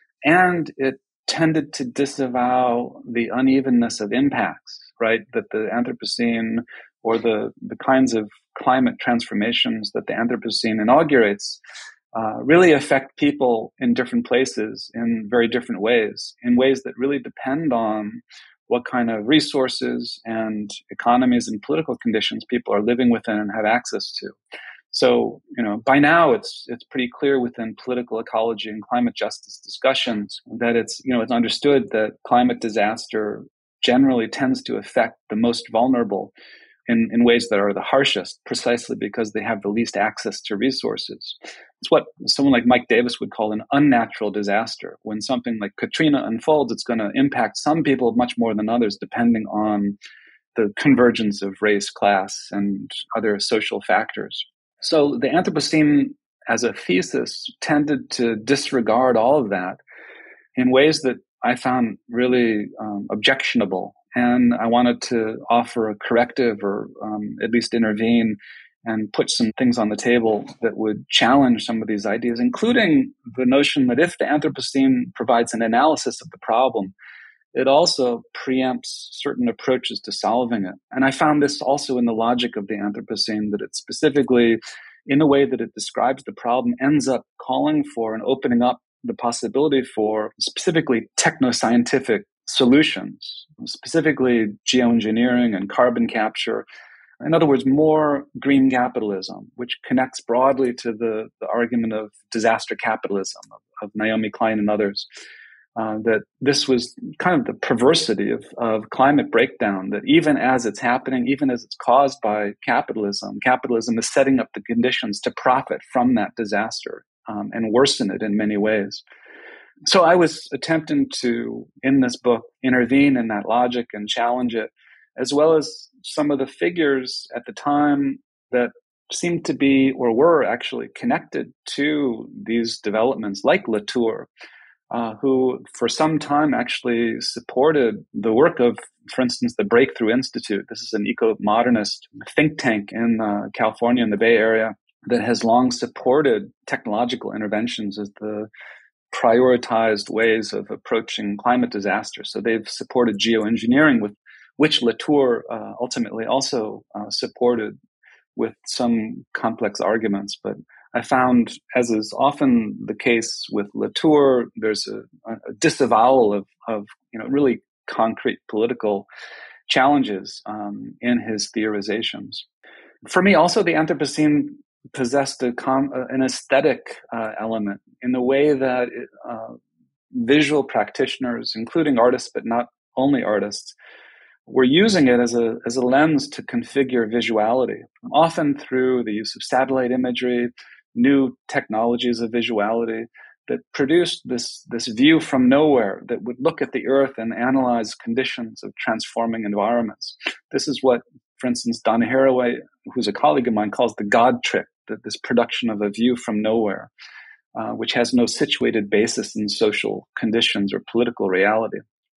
And it tended to disavow the unevenness of impacts, right? That the Anthropocene or the, the kinds of climate transformations that the Anthropocene inaugurates uh, really affect people in different places in very different ways, in ways that really depend on what kind of resources and economies and political conditions people are living within and have access to. So, you know, by now it's it's pretty clear within political ecology and climate justice discussions that it's you know it's understood that climate disaster generally tends to affect the most vulnerable in, in ways that are the harshest, precisely because they have the least access to resources. It's what someone like Mike Davis would call an unnatural disaster. When something like Katrina unfolds, it's going to impact some people much more than others, depending on the convergence of race, class, and other social factors. So the Anthropocene as a thesis tended to disregard all of that in ways that I found really um, objectionable. And I wanted to offer a corrective or um, at least intervene and put some things on the table that would challenge some of these ideas, including the notion that if the Anthropocene provides an analysis of the problem, it also preempts certain approaches to solving it. And I found this also in the logic of the Anthropocene that it specifically, in a way that it describes the problem, ends up calling for and opening up the possibility for specifically techno-scientific solutions, specifically geoengineering and carbon capture. In other words, more green capitalism, which connects broadly to the, the argument of disaster capitalism of, of Naomi Klein and others uh, that this was kind of the perversity of, of climate breakdown, that even as it's happening, even as it's caused by capitalism, capitalism is setting up the conditions to profit from that disaster um, and worsen it in many ways. So I was attempting to, in this book, intervene in that logic and challenge it, as well as some of the figures at the time that seemed to be or were actually connected to these developments, like Latour, uh, who for some time actually supported the work of, for instance, the Breakthrough Institute. This is an eco modernist think tank in uh, California, in the Bay Area, that has long supported technological interventions as the prioritized ways of approaching climate disaster. So they've supported geoengineering, with which Latour uh, ultimately also uh, supported with some complex arguments. But I found, as is often the case with Latour, there's a, a disavowal of, of, you know, really concrete political challenges um, in his theorizations. For me, also, the Anthropocene possessed a com- an aesthetic uh, element in the way that it, uh, visual practitioners, including artists, but not only artists, we're using it as a, as a lens to configure visuality, often through the use of satellite imagery, new technologies of visuality that produced this, this view from nowhere that would look at the earth and analyze conditions of transforming environments. This is what, for instance, Donna Haraway, who's a colleague of mine, calls the God trick, that this production of a view from nowhere, uh, which has no situated basis in social conditions or political reality.